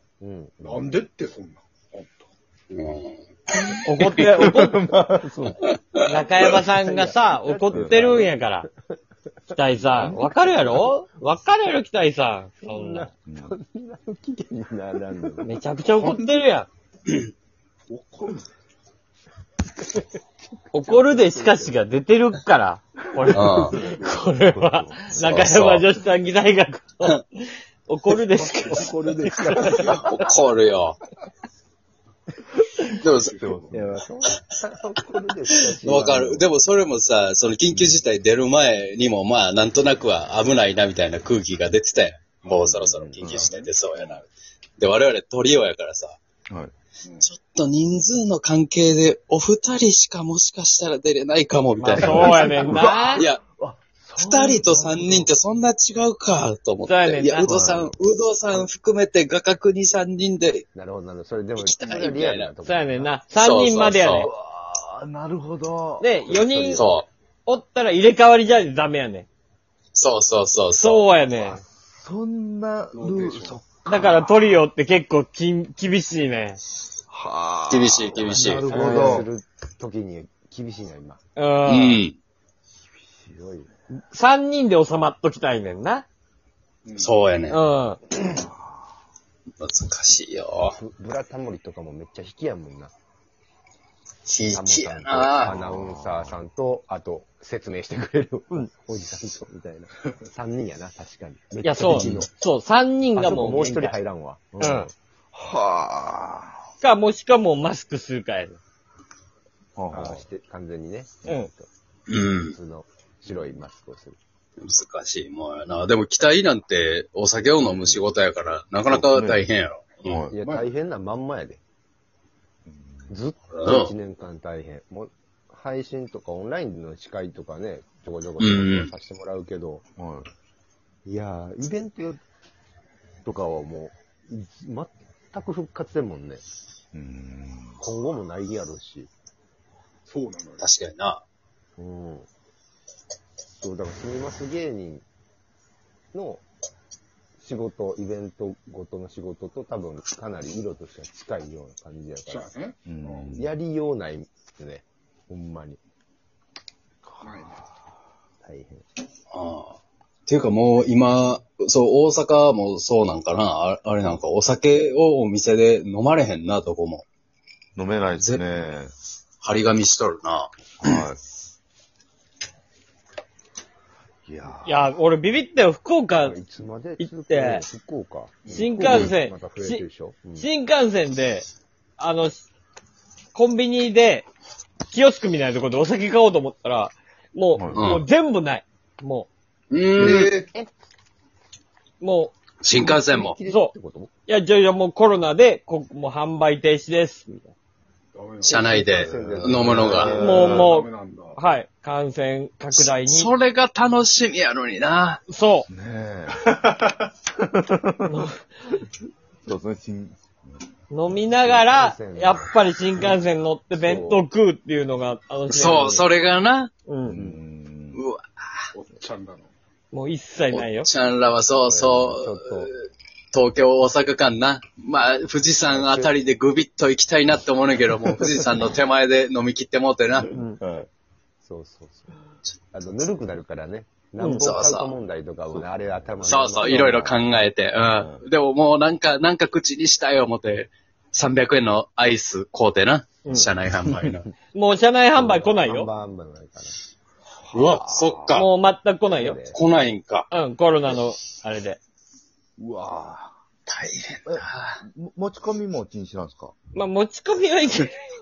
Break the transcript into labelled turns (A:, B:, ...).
A: うん。
B: んなんでってそんな。あんた
C: うん。
D: 怒って、怒って、中山さんがさ、怒ってるんやから。北井さん。わかるやろわかるやろ、北井さん。そんな。
A: 不機嫌にならんの。
D: めちゃくちゃ怒ってるやん。
B: 怒る
D: 怒るでしかしが出てるから。俺、こ
C: うん。
D: れは、中山女子短期大学の怒るでしかし。
A: これでしか。
C: 怒るよ。でもさ、
A: いや、そんなこれでし
C: わかる。でもそれもさ、その緊急事態出る前にも、まあ、なんとなくは危ないなみたいな空気が出てたやん。もうそろそろ緊急事態出そうやな。で、我々トリオやからさ、
E: はい。
C: ちょっと人数の関係で、お二人しかもしかしたら出れないかも、み
D: ま
C: たい
D: あ、
C: な。。
D: そうやねんない
C: や、二人と三人ってそんな違うか、と思っ
D: そうやねん
C: て。
D: ない
C: や、うどさん、うどさん含めて画角に三人で、
A: なるほど、なるほど。それでも、
C: 行きたい
A: それはリアルとこ
D: そうやねん。な。三人までやねん
C: そう。
E: ああ、なるほど。
D: で、四人
C: そう、
D: おったら入れ替わりじゃダメやねん。
C: そうそうそう。そう
D: そうやねん。
E: そんなル
B: ロー
E: ー
B: テー
E: ル、
B: ション
E: そっ
D: だからトリオって結構きん厳しいね。
E: は
C: 厳しい、厳しい。
E: な
C: う
E: る
C: ん。
E: ほ
A: それをす
E: ど。
A: るときに厳しいな、今。
D: う。
C: うんん
A: 強いね。
D: 三人で収まっときたいねんな。
C: そうや
D: う
C: ね
D: ん。
C: ん。
D: 難
C: 難しいよ。
A: ブブラタモリとかもめっちゃ引きやもんな。
C: ひ
A: タモ
C: き
A: さ
C: や
A: んと、ア
C: な
A: ナウンサーさんと、あと、説明してくれる、おじさんと、みたいな。3人やな、確かに。めっ
D: い
A: ちゃ
D: や、そう
A: 敵の。
D: そう、三人
A: あそ
D: が
A: こ
D: もう。
A: もう一人入らんわ。う
D: うん。
E: はあ。
D: か、もしかもうマスクするかやね
E: ほうほ
A: あ
E: う
A: して、完全にね。
D: うん
C: うん
A: 普。通の白いマスクをする。
C: 難しいもんやな。でも、期待なんて、お酒を飲む仕事やから、なかなか大変やろ。うん
E: はい
A: いや、
B: まあ
A: 大変なまんまやで。ずっ
C: うん
A: と1年間大変。もう、配信とかオンラインの司会とかね、ちょこちょこ
C: うんうん
A: させてもらうけど、
E: はい
A: やー、イベントとかはもう、全く復活でもんね。
E: うん。
A: 今後もないやろうし。
B: そうなのよ。
C: 確かにな。
A: うん。そう、だから、住みます芸人の仕事、イベントごとの仕事と多分かなり色としては近いような感じや
B: じ
A: か
B: ゃ
A: ら、
B: あね。
E: うん。
A: やりようないですね。ほんまに。
B: ないね
A: 大変。
C: ああ。っていうかもう今、そう、大阪もそうなんかな、ああれなんかお酒をお店で飲まれへんな、どこも。
E: 飲めないですね。
C: 張り紙しとるな。
E: はい。いや
D: いや、俺ビビったよ、福岡、
A: いつまで
D: 行って
A: 福岡。
D: 新幹線
A: また増えてるでしょ。うん
D: 新幹線で、あの、コンビニで、キオスクみたいなところでお酒買おうと思ったら、もう、
E: はい
D: もう全部ない。も
C: う
B: え
C: ーん。
B: ー
D: う、もう、
C: 新幹線も。
D: そ
A: ってこと
D: いや、じゃあじゃあもうコロナで、こもう販売停止です。みたい
B: ダメなんだ
C: 車内で飲むのが。
D: もうもう
B: ダメなんだ
D: なはい。感染拡大に。
C: それが楽しみやのにな。
D: そ
E: ー。ねえ。そうですね、新、
D: う。飲みながら
A: 新幹、線
D: やっぱり新幹線乗って弁当食うっていうのが楽しい。
C: そう、それがな。
D: う。う。
E: うんん。
C: うわ、
B: おっちゃんだの。
D: もう一切ない
C: お
D: よ
C: っ。ちゃんらはそう
A: ちょ
C: そ
A: っ
C: う。
A: と、
C: 東京、大阪間な。まあ、富士山あたりでグビッと行きたいなって思うねん けど、もう富士山の手前で飲み切ってもうてな。
D: うん。
E: はい。
A: そうそうそう。あと、ぬるくなるからね。何本
C: そう
A: 買
C: そう
A: うか問題とかもね、あれ頭の中
C: そうそう、いろいろ考えて。うん。でももうなんか、なんか口にしたい思て、300円のアイス買うてな
D: う。ん
C: 車内販売の。
D: もう車内販売来ない
A: ハンバー
D: よ。
A: ハンバーないか
C: うわ、そっか。
D: もう全く来ないよ
A: な。。で
C: 来ないんか。
D: うん、コロナの、あれで。
E: うわ
C: 大変。
E: ぁ。え、も持ち込みも禁止なんですか
D: まあ、持ち込みはいいけど。